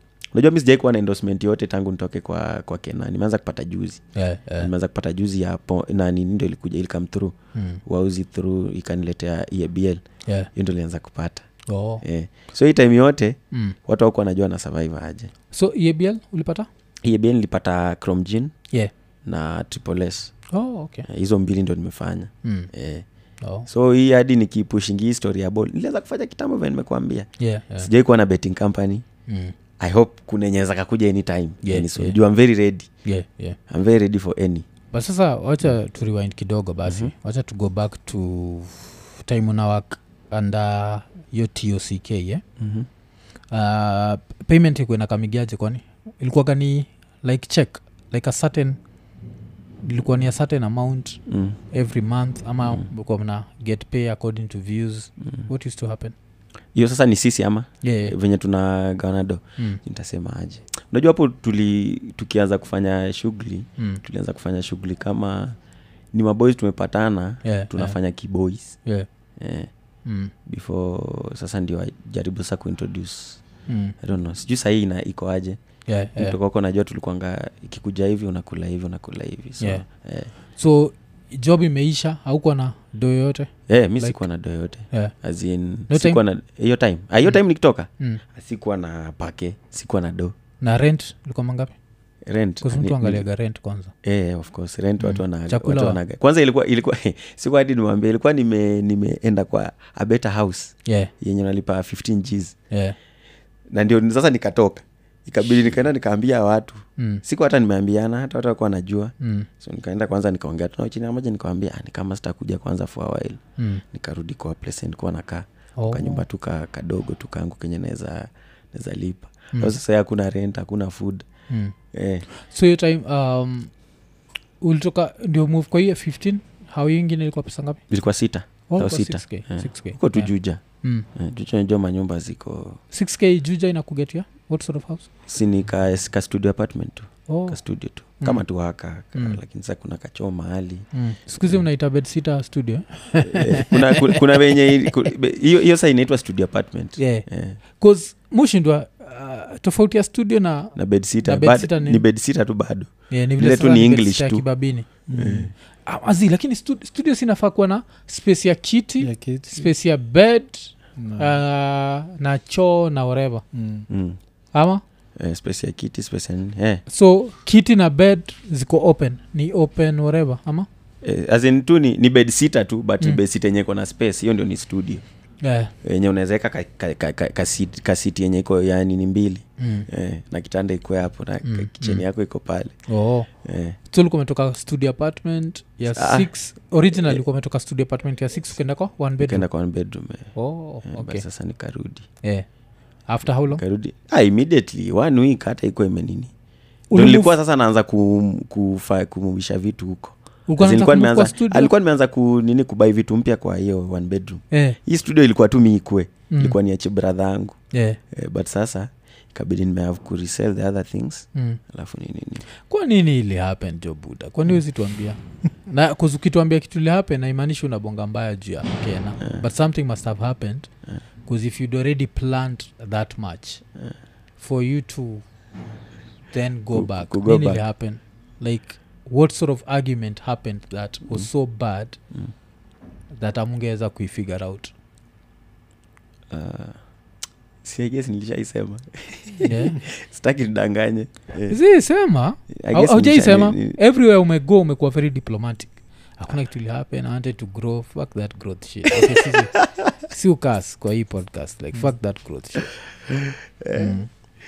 unajua mi sijai kuwa na endorsement yote tangu nitoke kwa kwa kena nimeanza kupata juzi Yeah, yeah. nimeanza kupata juzi ya po- na nini ndo ilikuja ilikam through Mm. wauzi through ikaniletea E ebl Yeah. hiyo ndo lianza kupata Oh. eh. so hii time yote Mm. watu wako wanajua na survive aje E so ebl ulipata ebl nilipata cromjin yeah. na triples oh, okay. eh, hizo mbili ndo nimefanya mm. eh. oh. so hii hadi nikiipushingi hii story ya bol nilianza kufanya kitambo vya nimekuambia yeah, yeah. sijai kuwa na betting company Mm. i hope kuna enye kakuja anytime Yeah, Yaani so, yeah. juu I'm very ready yeah, yeah. I'm very ready for any but sasa wacha tu rewind kidogo basi Mhm. mm-hmm. wacha tu go back to time unawak anda yo tock yeah? Mhm. uh, payment ikuwa inakamigiaje kwani ilikuwaga ni like check like a certain ilikuwa ni a certain amount mm. every month ama mlikuwa mna get pay according to views Mm. what used to happen hiyo sasa ni sisi ama yeah, yeah. venye tuna ganado Mm, nitasema aje unajua hapo tuli tukianza kufanya shughuli mm. tulianza kufanya shughuli kama ni maboys tumepatana Yeah, tunafanya kiboys yeah. eh, Mm, before sasa ndio jaribu sasa kuintroduce mm. I don't know sijui sahii ina iko aje Yeah, yeah. kutoka huko najua tulikuanga ikikuja hivi unakula hivi unakula hivi so, Yeah. eh, so job imeisha haukuwa na do yoyote eh, mi sikuwa na do yote yeah. As in, No sikuwa na hiyo time Ah, hiyo time nikitoka mm. sikuwa na pake sikuwa na do na rent ilikuwa mangapi rent Yaani Kwa sababu ni- mtu angaliaga rent kwanza Eh, of course rent watu wana- Chakula watu wa- wanaga- kwanza ilikuwa ilikuwa siku hadi nimwambia ilikuwa nime- nimeenda kwa a better house yeah, yenye nalipa 15 gs yeah. na ndio sasa nikatoka ikabidi nikaenda nikaambia watu Mm. siku hata nimeambiana hata watu wakuwa najua Mm. so nikaenda kwanza nikaongea tunao chini moja nikawambia "Ah, ni kama sitakuja kwanza for a while Mm. nikarudi kwa place nilikuwa nakaa Oh. kwa nyumba tu ka- kadogo tu kangu kenye naweza naweza lipa Hmm. mm. sasa hakuna rent hakuna food Mm. eh, so hiyo time um, ulitoka ndio move kwa hiyo 15 hao ingine ilikuwa pesa ngapi ilikuwa sita Oh, au kwa sita 6K, Eh, 6K, huko tu yeah. juja mm. Eh, juja najua manyumba ziko 6k juja inakugetia what sort of house sini ka, ka studio apartment tu oh. ka studio tu kama tu haka ka, Mm. lakini sasa kuna kachoo mahali mm. skuhizi mnaita bed sita studio eh? Eh, kuna, kuna, kuna venye ku- be- hiyo hiyo saa inaitwa studio apartment yeah. Eh, cause mushindwa uh, tofauti ya studio na na bed Na sita bed bad- sitter ni- ni bed sita tu bado yeah, ni Ile vile tu sasa ni ni bed English sita ya tu. kibabini Eh. mm. Ah, azi lakini stu- studio sinafaa kuwa na space ya kiti ya kiti space ya bed na- Ah. uh, na choo na whatever mm. mm. ama eh, space ya kiti space ya nini eh. so kiti na bed ziko open ni open whatever ama Eh, as in tu ni, ni bed sita tu but Mm. mm. bed sita yenye iko na space hiyo ndio ni studio yeah. yenye unawezaweka kasiti ka, ka, ka, ka sit- ka sit yenye iko ya nini mbili mm. eh, na kitanda iko hapo na Mm, mm. kicheni yako iko pale oh. eh. so ulikuwa umetoka studio apartment ya Ah. six original ulikuwa umetoka studio apartment ya six ukaenda kwa one bedroom ukaenda kwa one bedroom eh. oh, Eh, but okay. Oh. sasa nikarudi yeah. after how long karudi ah, immediately one week hata ikuwa imenini Ndio Ulimove- nilikuwa sasa naanza kum- kufa- kumuvisha vitu huko Ulikuwa As in, unaanza nilikuwa kumove kwa nimeanza studio? alikuwa nimeanza ku nini kubai vitu mpya kwa hiyo one bedroom yeah. hii studio ilikuwa tu miikwe Mm. ilikuwa niache bradha yangu Yeah. eh, but sasa kabidi nimehave kuresell the other things mm. alafu ninini kwa nini ili happen jo buda kwani wezi tuambia na kuzu- ukituambia kitu ili happen naimaanishi unabonga mbaya juu ya kena Yeah. but something must have happened Eh. bcause if you'd already planned that much for you to then go Ku- back ku Eh. go Nini back. ili happen like what sort of argument happened that was so bad Mm. that amungeweza kuifigure out uh, siages nilishaisema yeah. sitaki nidanganye Eh, zisema I guess aujaisema nilisha- ni- ni- everywhere umego umekuwa very diplomatic hakuna kitu lihappen i wanted to grow fuck that growth shit okay, sisi- si ukas kwa hii podcast like fuck that growth shit Hmm. eh, mm.